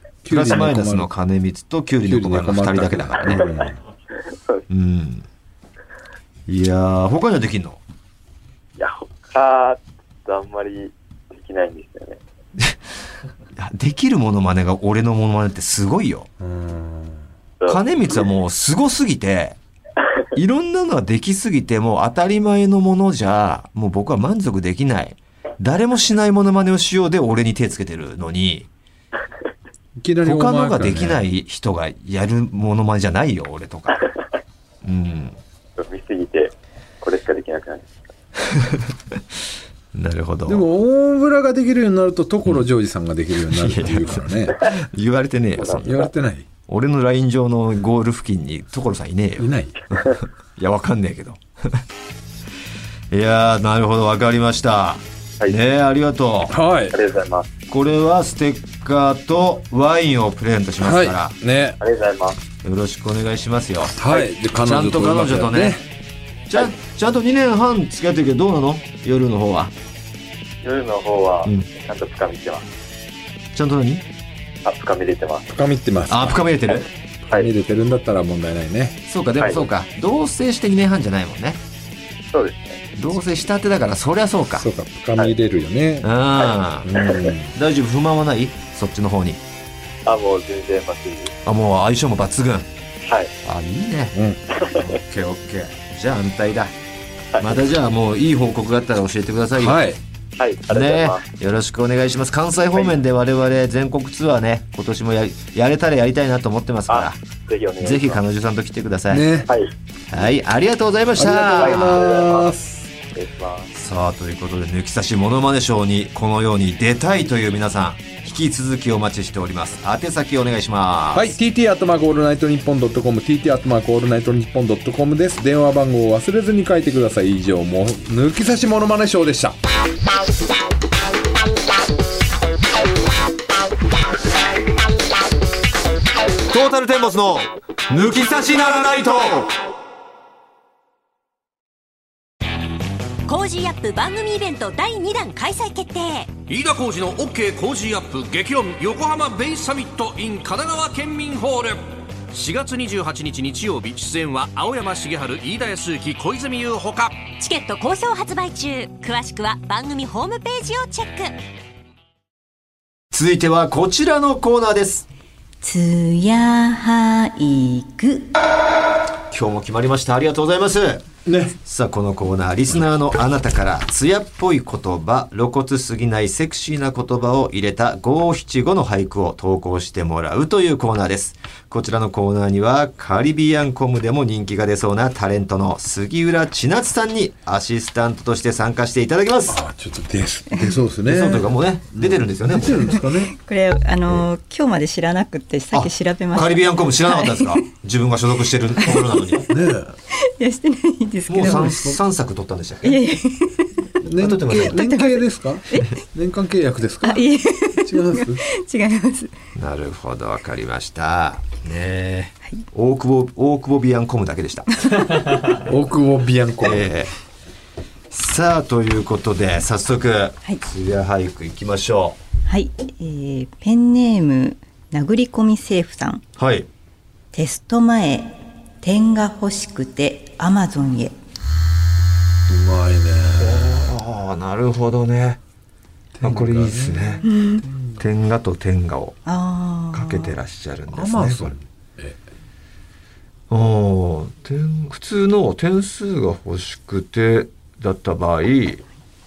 プラスマイナスの金光とキュウリ猫丸の二人だけだからね。ねうん。いやー、他にはできんのいや、他、あんまりできないんですよね。いやできるモノマネが俺のモノマネってすごいよ。金光はもうすごすぎて、いろんなのはできすぎて、もう当たり前のものじゃ、もう僕は満足できない。誰もしないモノマネをしようで俺に手つけてるのに、いきなりお前他からねのができない人がやるモノマネじゃないよ、俺とか。うん。見すぎて、これしかできなくなる。なるほど。でも大村ができるようになると所ジョージさんができるようになるっていうからね言われてねえよ、そんな言われてない俺のライン上のゴール付近に所さんいねえよい。ない いや、わかんねえけど。 いやー、なるほど、わかりました。はいねえありがとはいありがとうございます。う。これはステッカーとワインをプレゼントしますから、はいねありがとうございます。よろしくお願いしますよ。はいで彼ちゃん女とと彼女とね。ちゃん、ちゃんと2年半付き合ってるけどどうなの夜の方は。夜の方は、うんちゃんとつかみてます。ちゃんと何あ、つかみれてます。深みってますあ、深めれてる。は見い。れてるんだったら問題ないねそうか、でもはいそうか。同棲して2年半じゃないもんね。そうですね。同棲したてだから、そりゃそうか。そうか深み入れるよねうん。大丈夫不満はないそっちの方に。あ、もう全然バッチリです。あ、もう相性も抜群。はい。あ、いいね。うんオッケーオッケー。じゃあ安泰だ。またじゃあもういい報告があったら教えてくださいよ。はいはい。ありがとうございねます。、よろしくお願いします。関西方面で我々全国ツアーね、今年もややれたらやりたいなと思ってますか、あぜひお願ら、いします。ぜひ彼女さんと来てください。ねはい。はい、ありがとうございましあた。りがとうございます失礼します。さあということで抜き差しモノマネショーにこのように出たいという皆さん引き続きお待ちしております宛先お願いしますはい、TT アットマークオールナイトニッポンドットコム、TT アットマークオールナイトニッポンドットコムです。電話番号を忘れずに書いてください。以上、もう抜き差しモノマネショーでした。トータルテンボスの抜き差しならないとコージーアップ番組イベント第2弾開催決定飯田浩司の OK 工事アップ激論横浜ベイサミット in 神奈川県民ホール4月28日日曜日出演は青山茂春飯田康之小泉優ほかチケット好評発売中詳しくは番組ホームページをチェック続いてはこちらのコーナーですつや俳句今日も決まりましたありがとうございますねさあこのコーナーリスナーのあなたから艶っぽい言葉露骨すぎないセクシーな言葉を入れた五七五の俳句を投稿してもらうというコーナーですこちらのコーナーにはカリビアンコムでも人気が出そうなタレントの杉浦千夏さんにアシスタントとして参加していただきますあちょっと出す出そうですねそうというかもうね出てるんですよね、出てるんですかねこれあの今日まで知らなくてさっき調べましたカリビアンコム知らなかったですか、自分が所属してるところな のに いやしてないんですけもうど三三作取ったんでしたっけいやいや年とても大丈年契ですか年間契約 ですかあ違いいえます違いますなるほど、わかりました。ねえ、大久保、大久保ビアンコムだけで した。大久保ビアンコええさあ、ということで、早速、いつや俳句いきましょはい、えーペンネーム殴り込み政府さんう。はい。テスト前点が欲しくてアマゾンへまいねああ、なるほどね。あ、これいいですね。天下と天下をあかけてらっしゃるんでアすねマゾ。ンああ、点、普通の点数が欲しくて、だった場合。